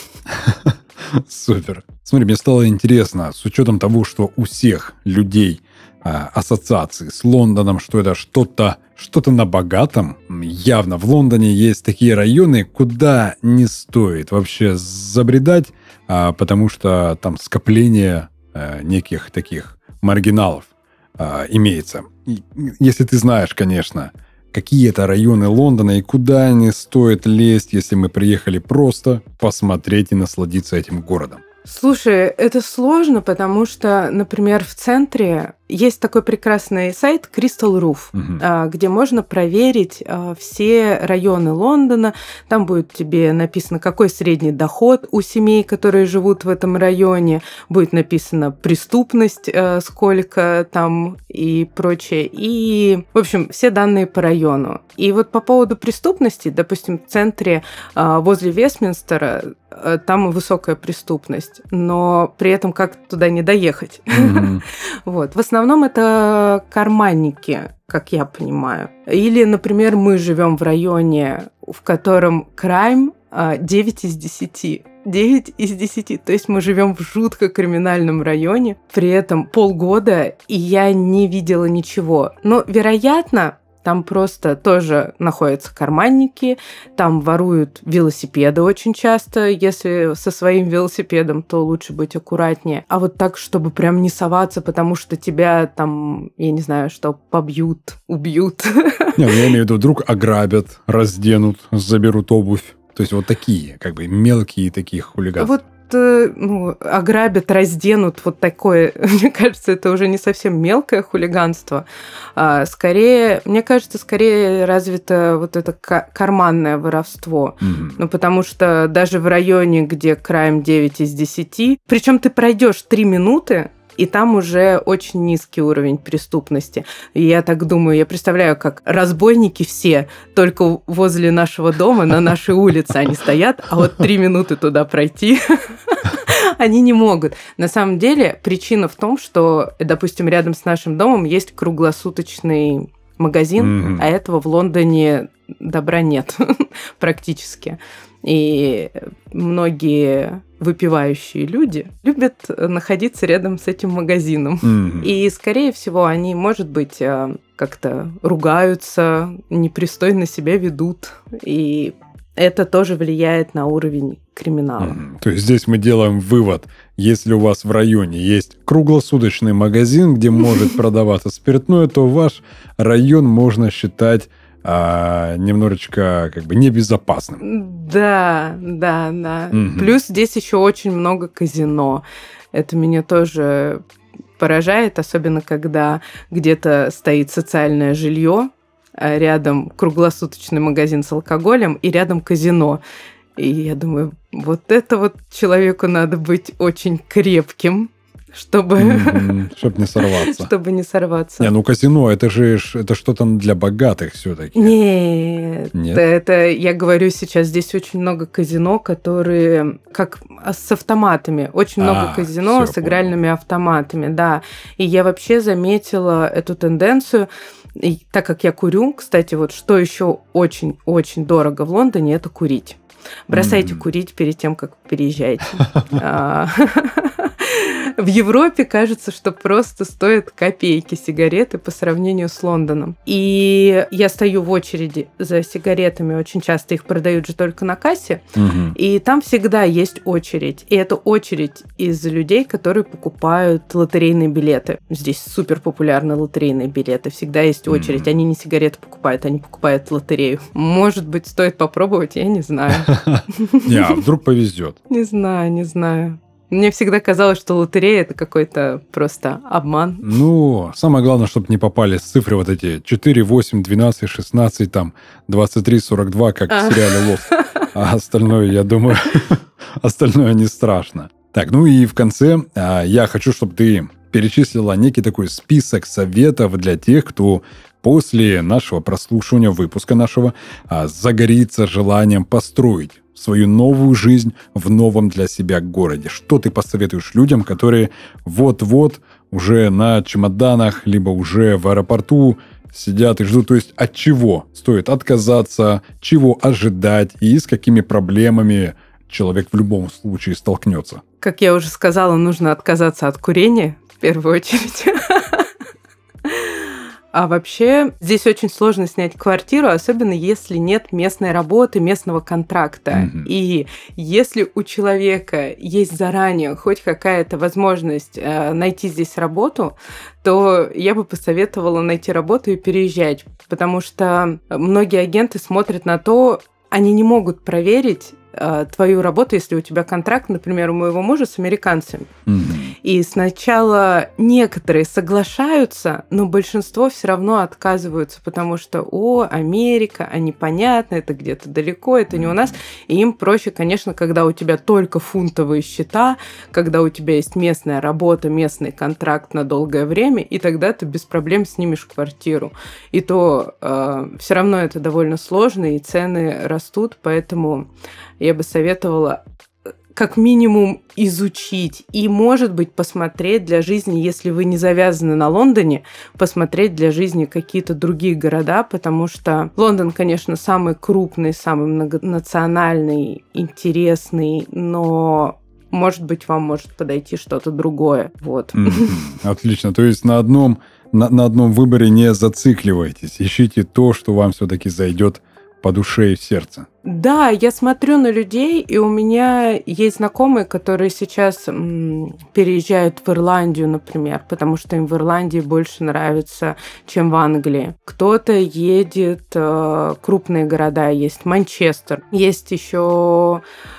Супер. Смотри, мне стало интересно, с учетом того, что у всех людей а, ассоциации с Лондоном, что это что-то что-то на богатом. Явно в Лондоне есть такие районы, куда не стоит вообще забредать, а, потому что там скопление а, неких таких маргиналов а, имеется. И, если ты знаешь, конечно, какие это районы Лондона и куда не стоит лезть, если мы приехали просто посмотреть и насладиться этим городом. Слушай, это сложно, потому что, например, в центре есть такой прекрасный сайт Crystal Roof, угу. где можно проверить а, все районы Лондона. Там будет тебе написано, какой средний доход у семей, которые живут в этом районе. Будет написано преступность, а, сколько там и прочее. И, в общем, все данные по району. И вот по поводу преступности, допустим, в центре возле Вестминстера там высокая преступность, но при этом как туда не доехать. Mm-hmm. вот. В основном это карманники, как я понимаю. Или, например, мы живем в районе, в котором крайм 9 из 10. 9 из 10. То есть мы живем в жутко криминальном районе, при этом полгода, и я не видела ничего. Но, вероятно, там просто тоже находятся карманники, там воруют велосипеды очень часто. Если со своим велосипедом, то лучше быть аккуратнее. А вот так, чтобы прям не соваться, потому что тебя там, я не знаю, что побьют, убьют. Не, ну я имею в виду, вдруг ограбят, разденут, заберут обувь. То есть вот такие, как бы мелкие такие хулиганства. Вот ну, ограбят, разденут, вот такое, мне кажется, это уже не совсем мелкое хулиганство. А скорее, мне кажется, скорее развито вот это карманное воровство. Mm-hmm. Ну, потому что даже в районе, где крайм 9 из 10, причем ты пройдешь 3 минуты, и там уже очень низкий уровень преступности. И я так думаю, я представляю, как разбойники все только возле нашего дома, на нашей улице они стоят, а вот три минуты туда пройти они не могут. На самом деле причина в том, что, допустим, рядом с нашим домом есть круглосуточный магазин, mm-hmm. а этого в Лондоне добра нет практически. И многие выпивающие люди любят находиться рядом с этим магазином. Mm-hmm. И, скорее всего, они, может быть, э, как-то ругаются, непристойно себя ведут. И это тоже влияет на уровень криминала. Mm-hmm. То есть здесь мы делаем вывод. Если у вас в районе есть круглосуточный магазин, где может продаваться спиртное, то ваш район можно считать а, немножечко как бы небезопасным. Да, да, да. Угу. Плюс здесь еще очень много казино. Это меня тоже поражает, особенно когда где-то стоит социальное жилье, а рядом круглосуточный магазин с алкоголем и рядом казино. И я думаю, вот это вот человеку надо быть очень крепким, чтобы... Mm-hmm. Чтобы не сорваться. Чтобы не сорваться. Не, ну казино, это же это что-то для богатых все-таки. Нет, Нет, это я говорю сейчас, здесь очень много казино, которые как с автоматами. Очень а, много казино с игральными понял. автоматами, да. И я вообще заметила эту тенденцию, и так как я курю, кстати, вот что еще очень-очень дорого в Лондоне, это курить. Бросайте mm. курить перед тем, как переезжаете. В Европе кажется, что просто стоят копейки сигареты по сравнению с Лондоном. И я стою в очереди за сигаретами, очень часто их продают же только на кассе, угу. и там всегда есть очередь. И это очередь из людей, которые покупают лотерейные билеты. Здесь супер популярны лотерейные билеты, всегда есть очередь. Угу. Они не сигареты покупают, они покупают лотерею. Может быть, стоит попробовать, я не знаю. Не, а вдруг повезет? Не знаю, не знаю. Мне всегда казалось, что лотерея это какой-то просто обман. Ну, самое главное, чтобы не попали цифры вот эти 4, 8, 12, 16, там, 23, 42, как в сериале «Лост». А остальное, я думаю, остальное не страшно. Так, ну и в конце а, я хочу, чтобы ты перечислила некий такой список советов для тех, кто после нашего прослушивания выпуска нашего а, загорится желанием построить свою новую жизнь в новом для себя городе. Что ты посоветуешь людям, которые вот-вот уже на чемоданах, либо уже в аэропорту сидят и ждут, то есть от чего стоит отказаться, чего ожидать и с какими проблемами человек в любом случае столкнется. Как я уже сказала, нужно отказаться от курения в первую очередь. А вообще здесь очень сложно снять квартиру, особенно если нет местной работы, местного контракта. Mm-hmm. И если у человека есть заранее хоть какая-то возможность э, найти здесь работу, то я бы посоветовала найти работу и переезжать, потому что многие агенты смотрят на то, они не могут проверить, Э, твою работу, если у тебя контракт, например, у моего мужа с американцами. Mm-hmm. И сначала некоторые соглашаются, но большинство все равно отказываются, потому что, о, Америка, а непонятно, это где-то далеко, это не у нас. И им проще, конечно, когда у тебя только фунтовые счета, когда у тебя есть местная работа, местный контракт на долгое время, и тогда ты без проблем снимешь квартиру. И то э, все равно это довольно сложно, и цены растут, поэтому я бы советовала э, как минимум изучить и, может быть, посмотреть для жизни, если вы не завязаны на Лондоне, посмотреть для жизни какие-то другие города, потому что Лондон, конечно, самый крупный, самый многонациональный, интересный, но может быть, вам может подойти что-то другое. Вот. Отлично. То есть на одном, на, на одном выборе не зацикливайтесь. Ищите то, что вам все-таки зайдет по душе и в сердце. Да, я смотрю на людей, и у меня есть знакомые, которые сейчас м, переезжают в Ирландию, например, потому что им в Ирландии больше нравится, чем в Англии. Кто-то едет э, крупные города, есть Манчестер, есть еще